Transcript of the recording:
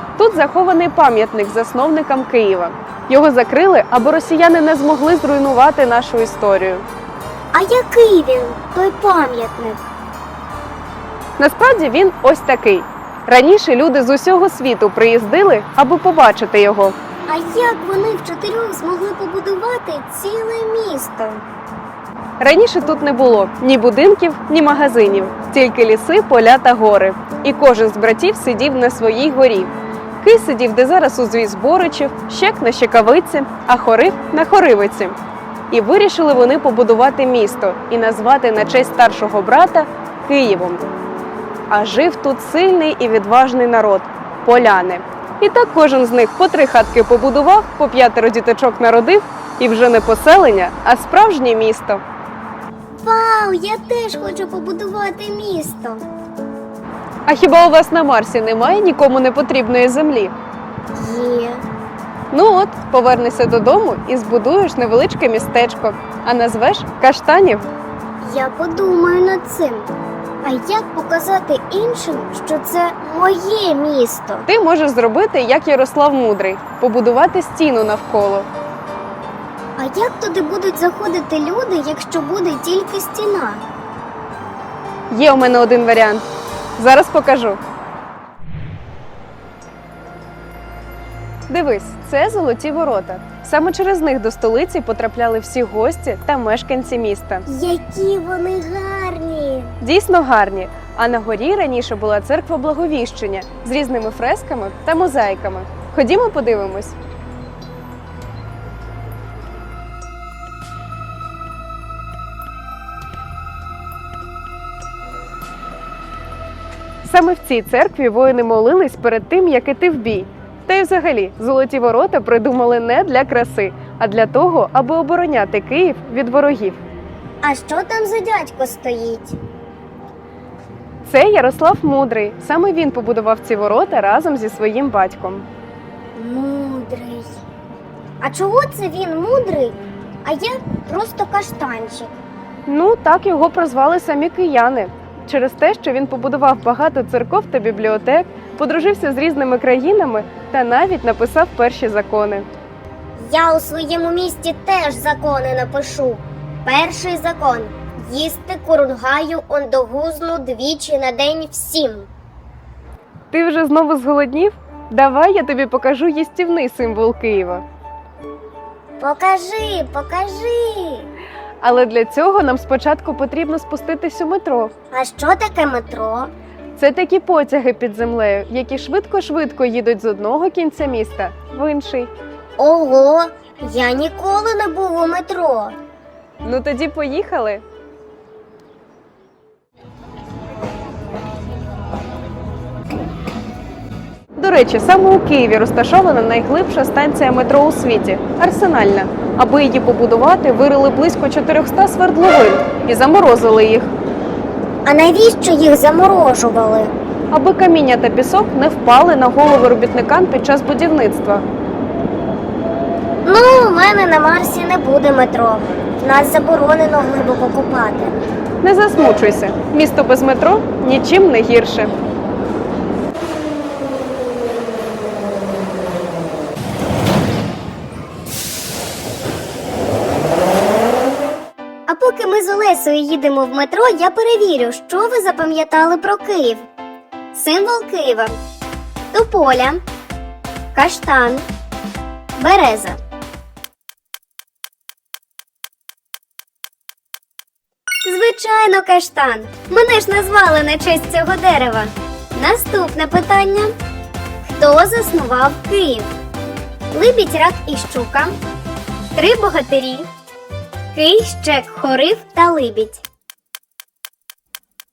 Тут захований пам'ятник засновникам Києва. Його закрили, аби росіяни не змогли зруйнувати нашу історію. А який він, той пам'ятник? Насправді він ось такий. Раніше люди з усього світу приїздили, аби побачити його. А як вони в чотирьох змогли побудувати ціле місто? Раніше тут не було ні будинків, ні магазинів, тільки ліси, поля та гори. І кожен з братів сидів на своїй горі. Кий сидів, де зараз узвіз Боричів, щек на щекавиці, а хорив на хоривиці. І вирішили вони побудувати місто і назвати на честь старшого брата Києвом. А жив тут сильний і відважний народ поляни. І так кожен з них по три хатки побудував, по п'ятеро діточок народив, і вже не поселення, а справжнє місто. Вау, я теж хочу побудувати місто. А хіба у вас на Марсі немає нікому не потрібної землі? Є. Ну от, повернешся додому і збудуєш невеличке містечко, а назвеш Каштанів. Я подумаю над цим. А як показати іншим, що це моє місто? Ти можеш зробити, як Ярослав Мудрий, побудувати стіну навколо. А як туди будуть заходити люди, якщо буде тільки стіна? Є у мене один варіант. Зараз покажу. Дивись, це золоті ворота. Саме через них до столиці потрапляли всі гості та мешканці міста. Які вони гарні! Дійсно гарні. А на горі раніше була церква Благовіщення з різними фресками та мозаїками. Ходімо, подивимось. Саме в цій церкві воїни молились перед тим, як іти в бій. Та й взагалі золоті ворота придумали не для краси, а для того, аби обороняти Київ від ворогів. А що там за дядько стоїть? Це Ярослав Мудрий. Саме він побудував ці ворота разом зі своїм батьком. Мудрий. А чого це він мудрий, а я просто каштанчик? Ну, так його прозвали самі кияни. Через те, що він побудував багато церков та бібліотек, подружився з різними країнами та навіть написав перші закони. Я у своєму місті теж закони напишу. Перший закон їсти курунгаю ондогузну двічі на день всім. Ти вже знову зголоднів? Давай я тобі покажу їстівний символ Києва. Покажи, покажи. Але для цього нам спочатку потрібно спуститись у метро. А що таке метро? Це такі потяги під землею, які швидко-швидко їдуть з одного кінця міста в інший. Ого, я ніколи не був у метро. Ну тоді поїхали. До речі, саме у Києві розташована найглибша станція метро у світі Арсенальна. Аби її побудувати, вирили близько 400 свердловин і заморозили їх, А навіщо їх заморожували? аби каміння та пісок не впали на голови робітникам під час будівництва. Ну, у мене на Марсі не буде метро. Нас заборонено глибоко копати. Не засмучуйся, місто без метро нічим не гірше. Олесею їдемо в метро, я перевірю, що ви запам'ятали про Київ. Символ Києва. Тополя, каштан, береза. Звичайно, каштан. Мене ж назвали на честь цього дерева. Наступне питання: хто заснував Київ? Либідь, рак і щука, три богатирі, Кий, щек, хорив та либідь.